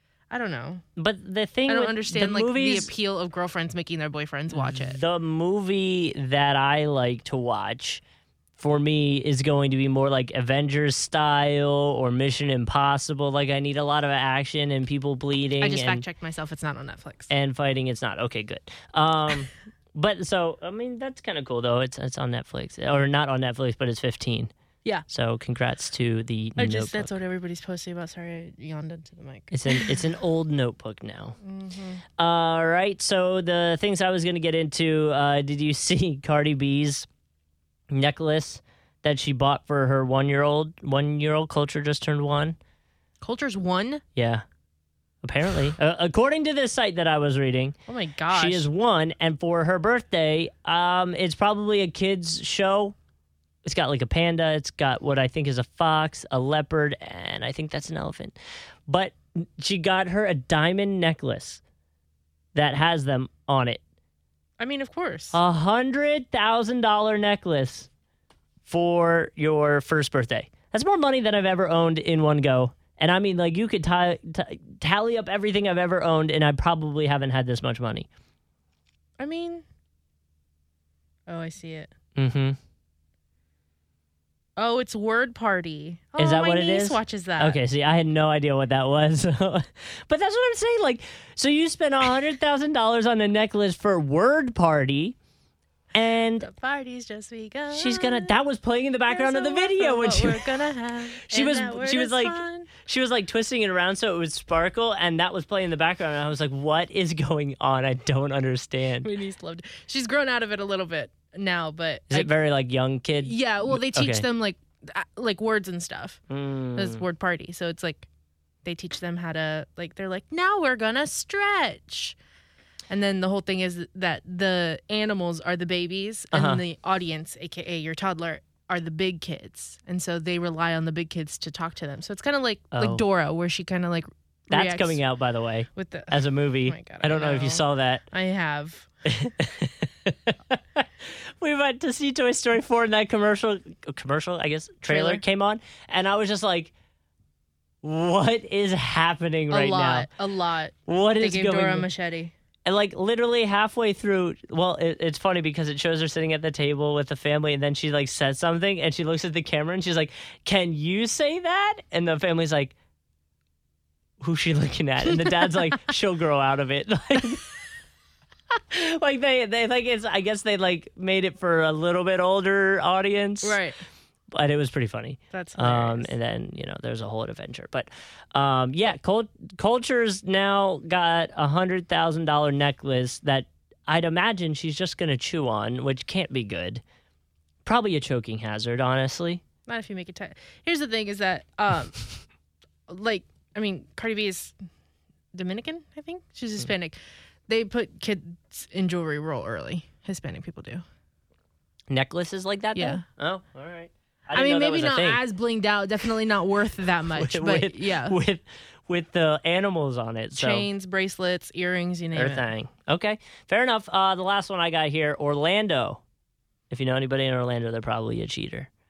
I don't know. but the thing I don't with understand the like movies, the appeal of girlfriends making their boyfriends watch it. The movie that I like to watch for me is going to be more like Avengers style or Mission Impossible. Like I need a lot of action and people bleeding I just fact and, checked myself. It's not on Netflix. and fighting. It's not okay. Good. Um, but so I mean that's kind of cool though. It's it's on Netflix or not on Netflix, but it's fifteen. Yeah. So congrats to the I notebook. just that's what everybody's posting about. Sorry, I yawned into the mic. Mm-hmm. It's an it's an old notebook now. All right. So the things I was going to get into. Uh, did you see Cardi B's necklace that she bought for her one year old? One year old culture just turned one. Culture's one. Yeah. Apparently, uh, according to this site that I was reading, Oh my gosh. she is one, and for her birthday, um, it's probably a kids show. It's got like a panda. It's got what I think is a fox, a leopard, and I think that's an elephant. But she got her a diamond necklace that has them on it. I mean, of course. A hundred thousand dollar necklace for your first birthday. That's more money than I've ever owned in one go. And I mean, like you could t- tally up everything I've ever owned, and I probably haven't had this much money. I mean, oh, I see it. Mm-hmm. Oh, it's Word Party. Oh, Is that my what it niece is? watches that. Okay, see, I had no idea what that was. but that's what I'm saying. Like, so you spent $100,000 on a necklace for Word Party, and The party's just begun. she's gonna, that was playing in the background of the video when What she. we're gonna have. she and was- that word she was is like- fun. She was like twisting it around so it would sparkle, and that was playing in the background. And I was like, "What is going on? I don't understand." My niece loved. It. She's grown out of it a little bit now, but Is I- it very like young kid? yeah. Well, they teach Okay. them like uh, like words and stuff. It's Mm. word party, so it's like they teach them how to like. They're like, now we're gonna stretch. And then the whole thing is that the animals are the babies, and Uh-huh. the audience, aka your toddler, are the big kids, and so they rely on the big kids to talk to them. So it's kind of like Oh. like Dora, where she kind of like That's reacts coming out, by the way, with the. as a movie. Oh my God, I don't know. if you saw that. I have. we went to see Toy Story 4 and that commercial commercial, I guess, trailer, Trailer. came on and I was just like what is happening right a lot, a lot. now? What They is gave going Dora a on? machete. And like literally halfway through, well, it, it's funny because it shows her sitting at the table with the family, and then she like says something, and she looks at the camera and she's like, "Can you say that?" And the family's like, "Who's she looking at?" And the dad's like, "She'll grow out of it." Like, like they they like it's I guess they like made it for a little bit older audience, Right. But it was pretty funny. That's Um, hilarious. and then you know there's a whole adventure, but um, yeah, cult- culture's now got a hundred thousand dollar necklace that I'd imagine she's just gonna chew on, which can't be good. Probably a choking hazard, honestly. Not if you make it tight. Here's the thing: is that um, like I mean, Cardi B is Dominican. I think Hmm. she's Hispanic. They put kids in jewelry real early. Hispanic people do. Necklaces like that, Yeah. Though? Oh, all right. I, didn't mean, know that maybe was a not thing. as blinged out. Definitely not worth that much. With- but with- yeah, with with the animals on it. So. chains, bracelets, earrings, you name Or it. thing. Okay, fair enough. Uh, the last one I got here, Orlando. If you know anybody in Orlando, they're probably a cheater.